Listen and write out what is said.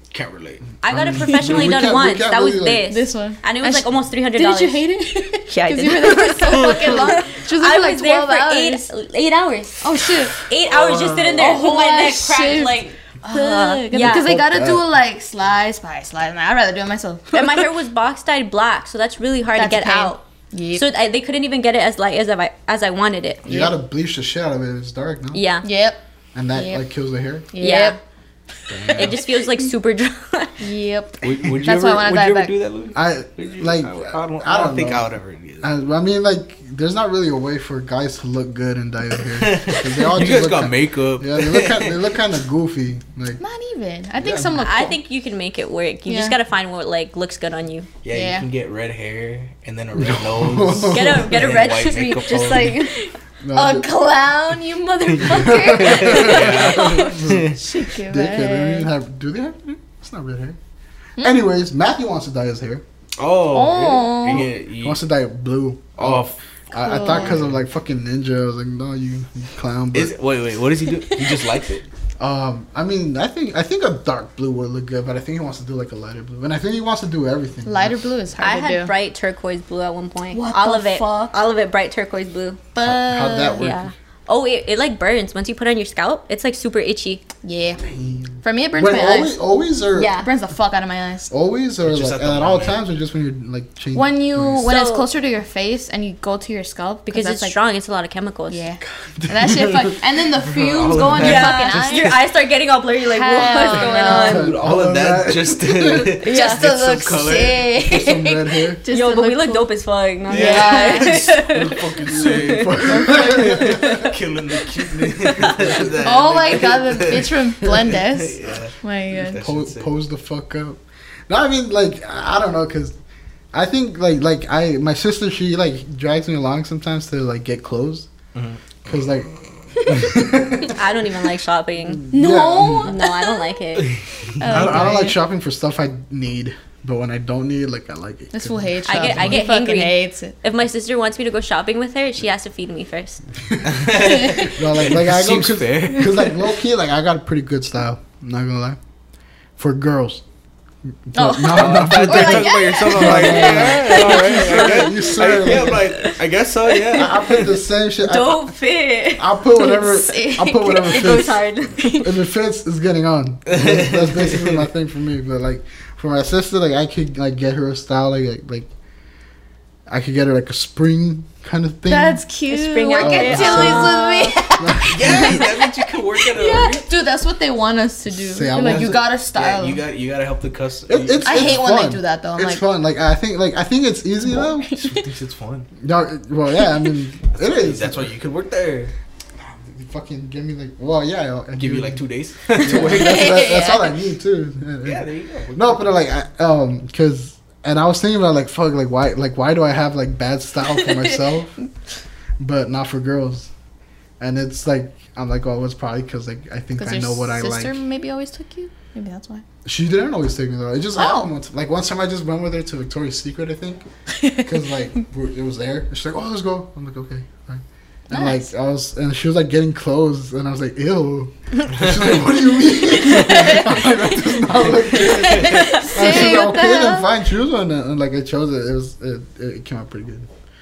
can't relate. I got it Um, professionally we done can't- we once. can't That was really, like, this. This one. And it was I like sh- almost three hundred dollars. Didn't you hate it? Yeah, I 'Cause did. you were there for so fucking long. She was there I for like was there 12 for hours. eight eight hours. Oh shit. Eight hours just sitting there with my Oh, neck cracked shit. like. uh, Because yeah. they gotta Fuck do that. like slice by slice. I'd rather do it myself. and my hair was box dyed black, so that's really hard That's to get a pain. out. So I, they couldn't even get it as light as I as I wanted it. You gotta bleach the shit out of it. It's dark now. Yeah. yep. and that Yep. like kills the hair. Yeah. Yep. It just feels like super dry. Yep. Would, would you That's why I ever, wanna would dye you it ever back. do that, Louis? I Would you- like. I, I don't. I don't think know. I would ever do that. I, I mean, like, there's not really a way for guys to look good and dye their hair. 'Cause they all you just guys look got kind- makeup. Yeah, they look kind, they look kind of goofy. Like, Not even. I think Yeah. some look. I cool. think you can make it work. You Yeah. just gotta find what like looks good on you. yeah, Yeah. you can get red hair and then a red nose. Get a get a and red white streak, makeup just on. like no, a clown, you motherfucker. Shake your dickhead. They don't even ass. have. Do they have? hmm? It's not red hair. Hmm? Anyways, Matthew wants to dye his hair. oh, Oh. really? You get- He you- wants to dye it blue. oh, f- I, I thought because of like fucking ninja. I was like, no, you, you clown. But is it, wait, wait, what does he do? He just likes it. um, I mean, I think I think a dark blue would look good, but I think he wants to do like a lighter blue, and I think he wants to do everything. Lighter blue is hard I to had do. bright turquoise blue at one point. What all the of it, fuck? all of it bright turquoise blue. but How'd that work? Yeah. Oh, it, it like burns once you put it on your scalp. It's like super itchy. Yeah. Damn. For me, it burns Wait, my always, eyes. always or Yeah. It burns the fuck out of my eyes. always or It's like, just at, at the all moment. times or just when you're like changing. When you when it's So- closer to your face and you go to your scalp Because it's that's like, strong, it's a lot of chemicals. Yeah. And that shit fuck. And then the fumes of go on your that. fucking eyes. your eyes start getting all blurry. Like, Hell what's going no. on? Dude, all of that just to, just get to some look color. sick. Get some red hair. Just Yo, to but we look look cool. dope as fuck. not gonna Yeah. lie. fucking sick. Killing the cuteness. That- Oh my god, the bitch from Blendes. Yeah. My god. That Po- shit's sick. pose the fuck up. No, I mean like I I don't know because I think like like I my sister she like drags me along sometimes to like get clothes Mm-hmm. because like I don't even like shopping. No. No, I don't like it. I don't, I don't like shopping for stuff I need, but when I don't need, it, like I like it. This fool hates I get- shopping. I get He fucking angry. hates it. If my sister wants me to go shopping with her, she has to feed me first. No, like like I go Seems because fair. like low key, like I got a pretty good style. I'm not gonna lie, for girls. Oh. No, I'm not- Talking about yourself, I'm like, yeah, all right, I guess. you I, sir. yeah, I'm like, like, I guess so, yeah. I, I put the same shit. I- Don't fit. I'll put whatever. I'll put whatever it goes fits. hard. If it fits, it's getting on. That's, that's basically my thing for me. But like for my sister, like I could like get her a style like like, like I could get her like a spring kind of thing. That's cute. spring Work at outfit. Uh, Tilly's with yeah, that means you can work at a me. yeah. Dude, that's what they want us to do. Say, I They're want like, you to- gotta style Yeah, you them. got you gotta help the customer. It- it's, I it's hate fun. when they do that, though. I'm it's like- fun. Like I think like I think it's easy though. it's, it's fun. No, it- well yeah, I mean it is. That's why you could work there. You fucking give me like well yeah. I'll, I'll Give you like two days. That's, that- that's all I need too. yeah, there you go. No, but like, I, um, cause, and I was thinking about like, fuck, like, why, like, why do I have like bad style for myself, but not for girls? And it's like, I'm like, oh, it's probably cause like I think I your know what I sister like. maybe always took you. Maybe that's why. She didn't always take me though. It just Oh. happened once. Like one time, I just went with her to Victoria's Secret, I think, cause like we're, it was there. And she's like, oh, let's go. I'm like, okay. fine. And Nice. like I was, and she was like getting clothes, and I was like, ew. And she's like, what do you mean? I'm like, that does not look good. And she Say, was like, what the okay, then hell? fine, choose one. And uh, like I chose it. It was it, it came out pretty good.